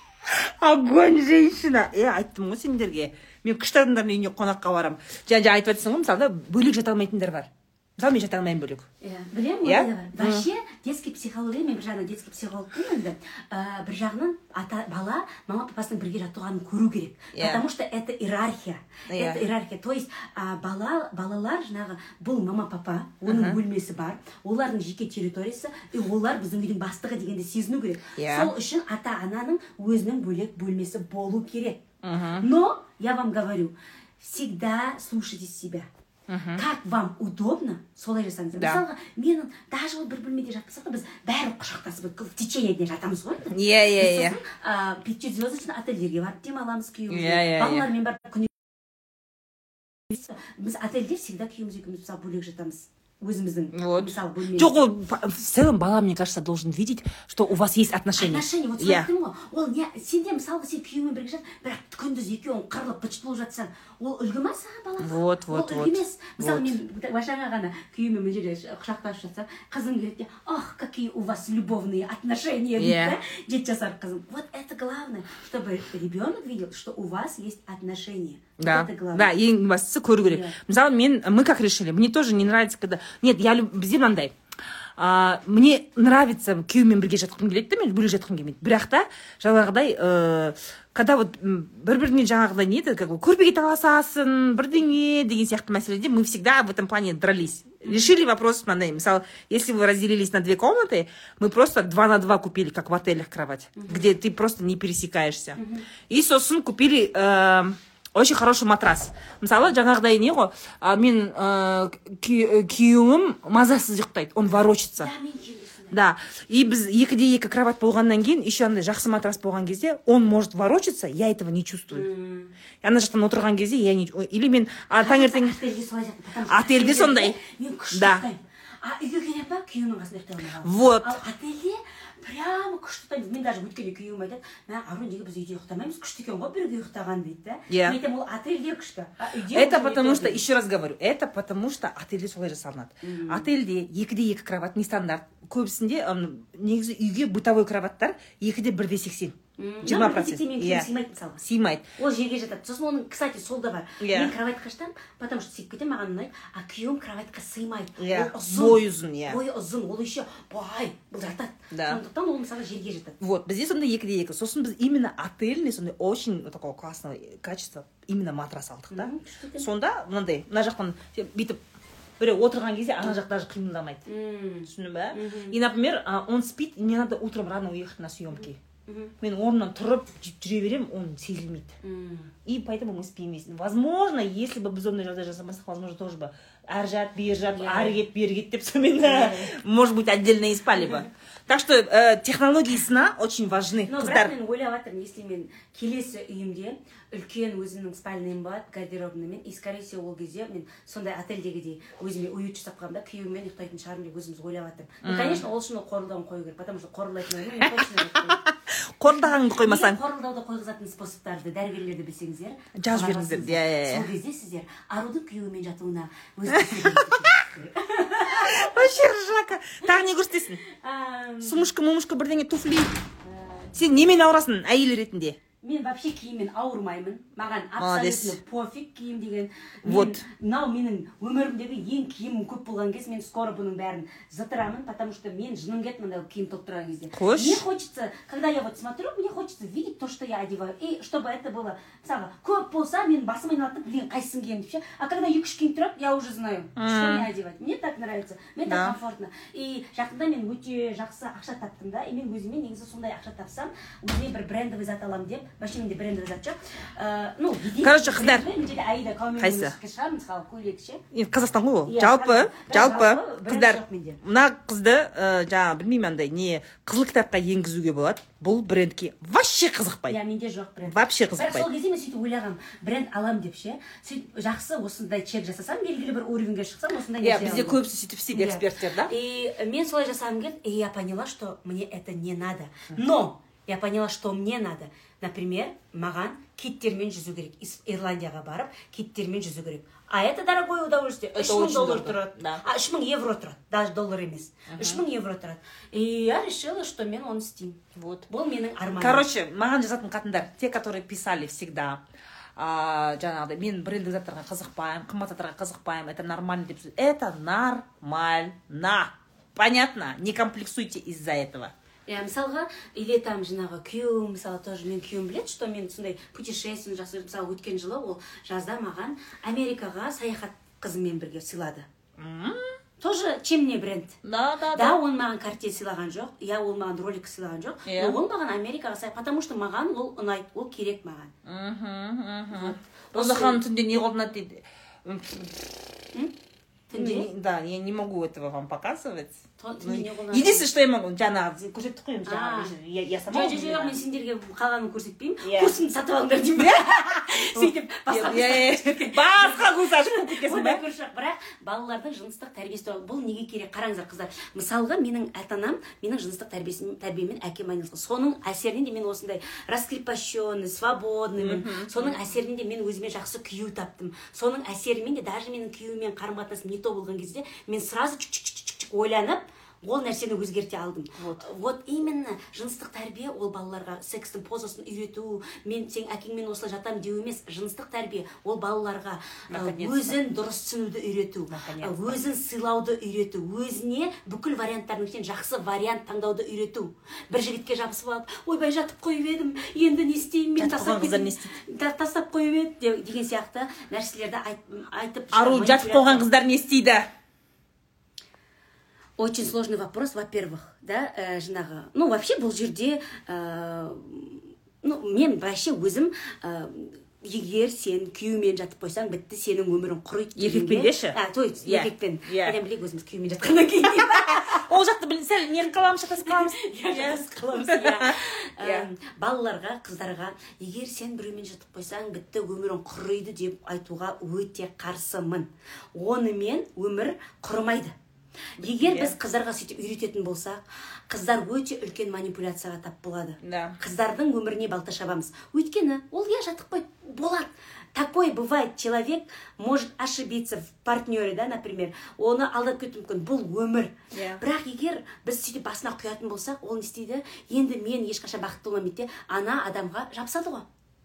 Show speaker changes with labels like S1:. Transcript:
S1: огонь женщина. Е айттым ғой сендерге. Мен күшті адамдардың үйіне қонаққа барамын жаңа жаңа айтып жатсың ғой мысалы бөлек жата алмайтындар бар. Мысалы мен жата алмаймын бөлек
S2: иә білемін
S1: Иә?
S2: вообще детский психология мен бір жағынан детский психологпын енді ә, бір жағынан ата бала мама папасының бірге жатқанын көру керек.
S1: Иә.
S2: потому что это иерархия.
S1: Иә.
S2: это иерархия. То есть бала балалар жаңағы бұл мама папа оның бөлмесі бар олардың жеке территориясы и олар біздің үйдің бастығы дегенді сезіну керек.
S1: Иә.
S2: сол үшін ата ананың өзінің бөлек бөлмесі болу керек. Но я вам говорю всегда слушайте себя. Как вам удобно солай жасаңыздар
S1: Да.
S2: мысалға менің даже ол бір бөлмеде жатпасақ та біз бәрі құшақтасып в течение дня жатамыз ғой.
S1: Иә, иә, иә.
S2: сосын, пятизвездочный отельдерге барып демаламыз күйеуімізбен
S1: Иә, иә, иә.
S2: балалармен барып күні біз отельде всегда күйеуіміз екеуміз мысалы бөлек жатамыз өзіміздің
S1: вот.
S2: мысалы бөлмеміз
S1: жоқ ол в целом бала мне кажется должен видеть что у вас есть отношения.
S2: Отношения вот
S1: ну,
S2: сен айттың ғой ол не сенде мысалға сен күйеуіңмен бірге жатсың бірақ күндіз екеуің қырылып быт шыт болып жатсаң ол үлгі ма саған балаға
S1: вот вот
S2: ол үлгі емес. Мысалы мен жаңа ғана күйеуіммен мына жерде құшақтасып жатсам қызым келеді де ах какие у вас любовные отношения! дейді да жеті жасар қызым. Вот это главное чтобы ребенок видел что у вас есть отношения.
S1: Да, да, ең бастысы көру керек
S2: Иә.
S1: мысалы мен мы как решили? Мне тоже не нравится когда нет я бізде мынандай а, мне нравится күйеуіммен бірге жатқым келеді да мен бөлек жатқым келмейді. Бірақ та жаңағыдай ә, когда вот бір біріне жаңағыдай не еді как бы көрпеге таласасың бірдеңе деген сияқты мәселеде мы всегда в этом плане дрались. Решили вопрос мынандай мысалы если вы разделились на две комнаты мы просто два на два купили как в отелях кровать где ты просто не пересекаешься. И сосын купили ә, очень хороший матрас. Мысалы жаңағыдай не ғой? А, мен ә, күйеуім мазасыз ұйықтайды. Он ворочится. Да и біз екіде екі кровать болғаннан кейін еще андай жақсы матрас болған кезде он может ворочаться я этого не чувствую. Ана жақтан отырған кезде я не или мен таңертең
S2: отельде
S1: сондай. да.
S2: а үйге келемін ба күйеуімнің қасында ұйықтай алмай
S1: вот.
S2: Отельде прямо күшті ұйықтаймын мен даже өткенде күйеуім айтады мә ару неге біз үйде ұйықтамаймыз? Күшті екен ғой бірге ұйықтаған дейді да
S1: Иә.
S2: мен айтамын ол отельде күшті
S1: это потому
S2: то
S1: что еще раз говорю это потому что отельде солай жасалынады. Отельде екіде екі кровать не стандарт. Көбісінде негізі үйге бытовой кроваттар екіде бірде сексен. Жиырма процент. иә.
S2: сыймайды мысалға
S1: сыймайды.
S2: Ол жерге жатады. Сосын оның кстати сол да бар.
S1: Иә.
S2: мен кроватьқа жатамын потому что сөйтіп кетемін маған ұнайды. А күйеуім кроватьқа сыймайды.
S1: Иә,
S2: ол ұзын.
S1: Бойы ұзын, иә.
S2: бойы ұзын. Ол еще бай бұл жатады
S1: Да.
S2: сондықтан ол мысалы жерге жатады.
S1: Вот бізде сондай екіде екі. Сосын біз именно отельный сондай очень такого классного качества именно матрас алдық та.
S2: Екен.
S1: сонда мынандай мына жақтан бүйтіп біреу отырған кезде ана жақ даже қимылдамайды. Түсіндің ба? И например он спит и мне надо утром рано уехать на съемки. Мен орнымнан тұрып жүре беремін он сезілмейді. И поэтому мы спим вместе. Возможно если бы біз ондай жағдай жасамасақ возможно тоже бы ары жат бері жат
S2: Иә.
S1: ары кет бері кет деп сонымен может быть отдельно и спали бы. Так что э, технологии сна очень важны
S2: но бірақ
S1: қыздар
S2: мен ойлап жатырмын если мен келесі үйімде үлкен өзімнің спальныйым болады гардеробныймен и скорее всего ол кезде мен сондай отельдегідей өзіме уют жасап қоямын да күйеуіммен ұйықтайтын шығармын деп өзіміз ойлап жатырмын ну конечно ол үшін ол қорылдауын қою керек потому что қорылдайтын
S1: қордағаныңды қоймасаң
S2: қорылдауды қойғызатын способтарды дәрігерлерді білсеңіздер
S1: Жазып беріңіздер.
S2: хабарласыңыздар.
S1: Иә, иә, иә.
S2: сол кезде сіздер арудың күйеуімен жатуына өз
S1: вообще ржака. Тағы не көрсетесің. Сумушка мумушка бірдеңе туфли. Сен немен ауырасың әйел ретінде?
S2: Мен вообще киіммен ауырмаймын. Маған абсолютно пофиг киім деген. Мен-
S1: Вот.
S2: мынау менің өмірімдегі ең киімім көп болған кез мен скоро бұның бәрін зытырамын потому что мен жыным келеді мындай киім тауып тұрған кезде.
S1: Қош.
S2: мне хочется когда я вот смотрю мне хочется видеть то что я одеваю. И чтобы это было мысалға көп болса менің басым айналады да блин қайсысын киемін деп ше а когда екі үш киім тұрады я уже знаю что мне одевать. Мне так нравится мне так комфортно. И жақында мен өте жақсы ақша таптым да и мен өзіме негізі сондай ақша тапсам өзіме бір брендовый зат аламын деп менде брендовый зат жоқ Э, ну единственный
S1: Короче, қыздар. Қайсы? енді қазақстан ғой ол жалпы жалпы қыздар мына қызды жаңағы білмеймін андай не қызыл кітапқа енгізуге болады. Бұл брендке вообще қызықпайды.
S2: Иә менде жоқ бренд.
S1: Вообще
S2: бірақ
S1: қызықпайды.
S2: сол кезде мен сөйтіп ойлағанмын бренд аламын деп ше. Сөйтіп жақсы осындай чек жасасам белгілі бір уровеньге шықсам осындай
S1: иә бізде көбісі сөйтіп істейді
S2: Иә.
S1: эксперттер да?
S2: И мен солай жасағым келді, и я поняла, что мне это не надо. Но я поняла, что мне надо. Например, маған киттермен жүзу керек. Ирландияға барып, киттермен жүзу керек. А это дорогое удовольствие.
S1: Это
S2: үш мың
S1: очень
S2: доллар
S1: дорого,
S2: тұрады.
S1: да.
S2: А үш мың евро тұрады. Даже доллар емес. Үш мың евро тұрады. И я решила, что мен оны істеймін.
S1: вот
S2: Бұл менің арманым.
S1: короче маған жазатын қатындар те которые писали всегда а, жаңағыдай мен брендовый заттарға қызықпаймын қымбат заттарға қызықпаймын это нормально деп это нормально понятно не комплексуйте из-за этого
S2: иә мысалға или там жаңағы күйеуім мысалы тоже мен күйеуім біледі что мен сондай путешествие жасаймын мысалы өткен жылы ол жазда маған америкаға саяхат қызымен бірге сыйлады. Тоже чем не бренд.
S1: Да да
S2: да он маған карте сыйлаған жоқ. Иә ол маған ролик сыйлаған жоқ.
S1: Иә.
S2: но ол маған америкаға сая- потому что маған ол ұнайды ол керек маған.
S1: Мхм
S2: Вот.
S1: роза ханым түнде не қолданады дейді?
S2: Түнде?
S1: Да я не могу этого вам показывать. Единственное что я могу жаңағы көрсеттік қой енді жаңағы я, я сама
S2: жоқ жоқ мен сендерге қалғанын көрсетпеймін курсымды сатып алыңдар деймін сөйтіп басқа
S1: басқа курс ашып қойып кетесің
S2: ондай
S1: ба
S2: бірақ балалардың жыныстық тәрбиесі туралы бұл неге керек қараңыздар қыздар? мысалға менің ата анам менің жыныстық тәрбиесімен тәрбиемен әкем айналысқан соның әсерінен де мен осындай раскрепощенный свободныймын соның әсерінен де мен өзіме жақсы күйеу таптым. Соның әсерімен де даже менің күйеуіммен қарым қатынасым не то болған кезде мен сразу ойланып ол нәрсені өзгерте алдым.
S1: Вот.
S2: вот именно жыныстық тәрбие ол балаларға секстің позасын үйрету мен сен әкеңмен осылай жатамын деу емес жыныстық тәрбие ол балаларға өзін дұрыс түсінуді үйрету өзін сыйлауды үйрету өзіне бүкіл варианттардың ішінен жақсы вариант таңдауды үйрету. Бір жігітке жабысып алып ойбай жатып қойып едім енді не істеймін мен тастап
S1: қыздар
S2: кетейін».
S1: не
S2: та- тастап қойып еді де- деген сияқты нәрселерді айт- айтып
S1: ару жатып қойған қыздар не істейді?
S2: Очень сложный вопрос во-первых да ә, жаңағы ну вообще бұл жерде ә, ну мен вообще өзім ә, егер сен күйеумен жатып қойсаң бітті сенің өмірің құриды
S1: Еркекпен деші?
S2: а, то есть
S1: Иә,
S2: еркекпен
S1: иә.
S2: қайдан білейік өзіміз күйеумен жатқаннан кейін
S1: ол жақты сәл нені қаламыз шатасып қаламыз
S2: Иә, қаламыз, иә.
S1: Иә.
S2: Балаларға қыздарға егер сен біреумен жатып қойсаң бітті өмірің құриды деп айтуға өте қарсымын онымен өмір құрымайды егер біз қыздарға сөйтіп үйрететін болсақ қыздар өте үлкен манипуляцияға тап болады.
S1: Да.
S2: қыздардың өміріне балта шабамыз. Өйткені ол иә жатып қой болады такое бывает человек может ошибиться в партнере да например. Оны алдап кетуі мүмкін. Бұл өмір.
S1: Иә.
S2: бірақ егер біз сөйтіп басына құятын болсақ ол не істейді? Енді мен ешқашан бақытты боламын дейді де ана адамға жабысады ғой.